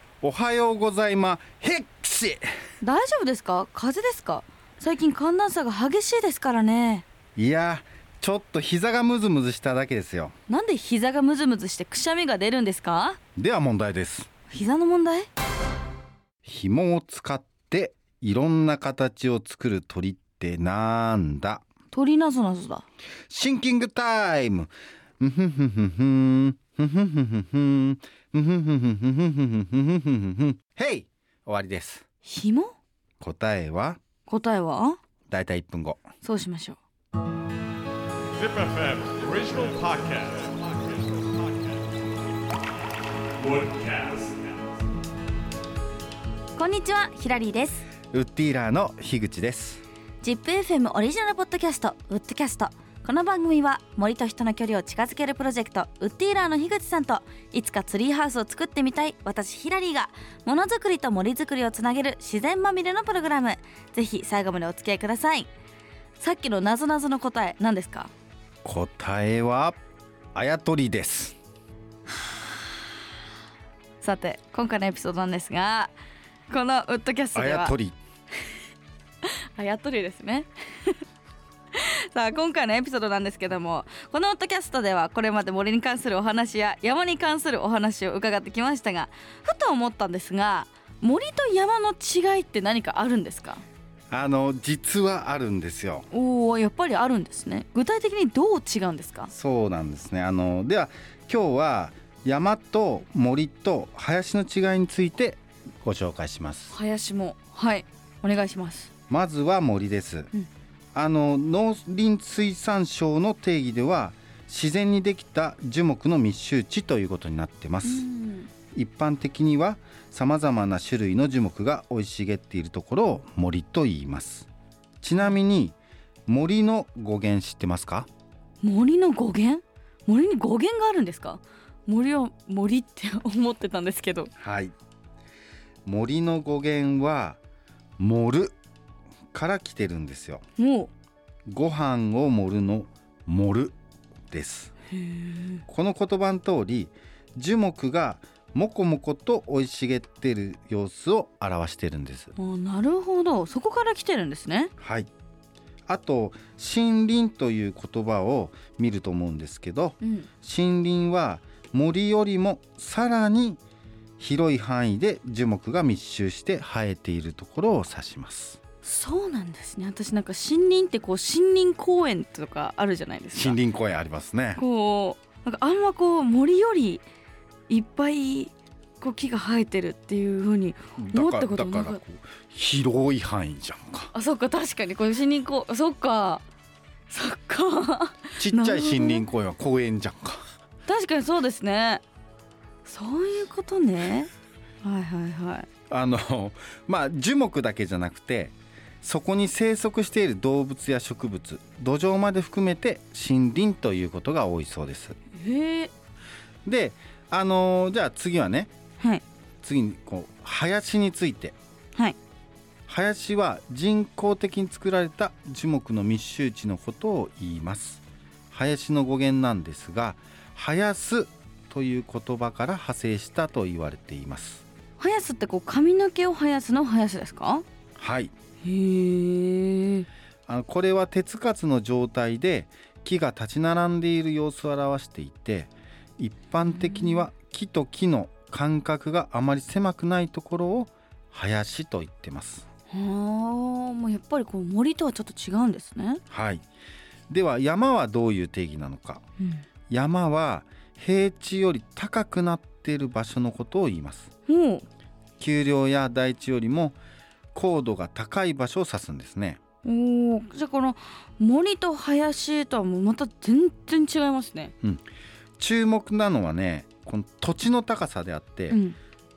おはようございまヘックシ大丈夫ですか風邪ですか最近寒暖差が激しいですからねいやちょっと膝がムズムズしただけですよなんで膝がムズムズしてくしゃみが出るんですかでは問題です膝の問題紐を使っていろんな形を作る鳥ってなんだ鳥なぞなぞだシンキングタイムふふふふふんふふふふふんふふふふふふふふふんヘイ終わりです紐答えは答えはだいたい1分後そうしましょう Zip FM original podcast. Woodcast. こんにちはヒラリーですウッディーラーの樋口です ZIPFM オリジナルポッドキャストウッドキャストこの番組は森と人の距離を近づけるプロジェクトウッディーラーの樋口さんといつかツリーハウスを作ってみたい私ヒラリーがものづくりと森づくりをつなげる自然まみれのプログラムぜひ最後までお付き合いくださいさっきのなぞなぞの答え何ですか答えはあやとりですさて今回のエピソードなんですがこのウッドキャストあでやはとりあやっとりですね さあ今回のエピソードなんですけどもこのオットキャストではこれまで森に関するお話や山に関するお話を伺ってきましたがふと思ったんですが森と山の違いって何かあるんですかあの実はあるんですよおおやっぱりあるんですね具体的にどう違うんですかそうなんですねあのでは今日は山と森と林の違いについてご紹介します林もはいお願いしますまずは森です、うんあの農林水産省の定義では自然にできた樹木の密集地ということになってます、一般的にはさまざまな種類の樹木が生い茂っているところを森と言いますちなみに森の語源知ってますか森の語源森に語源があるんですか森は森って思ってたんですけどはい森の語源は「盛る」から来てるんですよもご飯を盛るの「盛る」ですうへーこの言葉の通り樹木がもこもこと生い茂っている様子を表してるんですあなるほどそこから来てるんですねはいあと森林という言葉を見ると思うんですけどうん森林は森よりもさらに広い範囲で樹木が密集して生えているところを指しますそうなんですね私なんか森林ってこう森林公園とかあるじゃないですか林公園ありますねこうなんかあんまこう森よりいっぱいこう木が生えてるっていう風に思ったこともなかったう広い範囲じゃんかあそっか確かにこう森林公そっかそっかちなるほどね公園は公園じゃんか確かにそうですねそういうことねはいはいはいあのまあ樹木だけじゃなくてそこに生息している動物や植物土壌まで含めて森林ということが多いそうですへえであのーじゃあ次はねはい次にこう林についてはい林は人工的に作られた樹木の密集地のことを言います林の語源なんですが「生やす」という言葉から派生したと言われています生やすってこう髪の毛を生やすの生やすですかはいへえあのこれは手つかずの状態で木が立ち並んでいる様子を表していて一般的には木と木の間隔があまり狭くないところを林と言ってますあーもうやっぱりこう森とはちょっと違うんですね。はいでは山はどういう定義なのか山は平地より高くなっている場所のことを言いますもう丘陵や台地よりも高度が高い場所を指すんですねおーじゃあこの森と林とはもうまた全然違いますね。注目なのはねこの土地の高さであって、うん、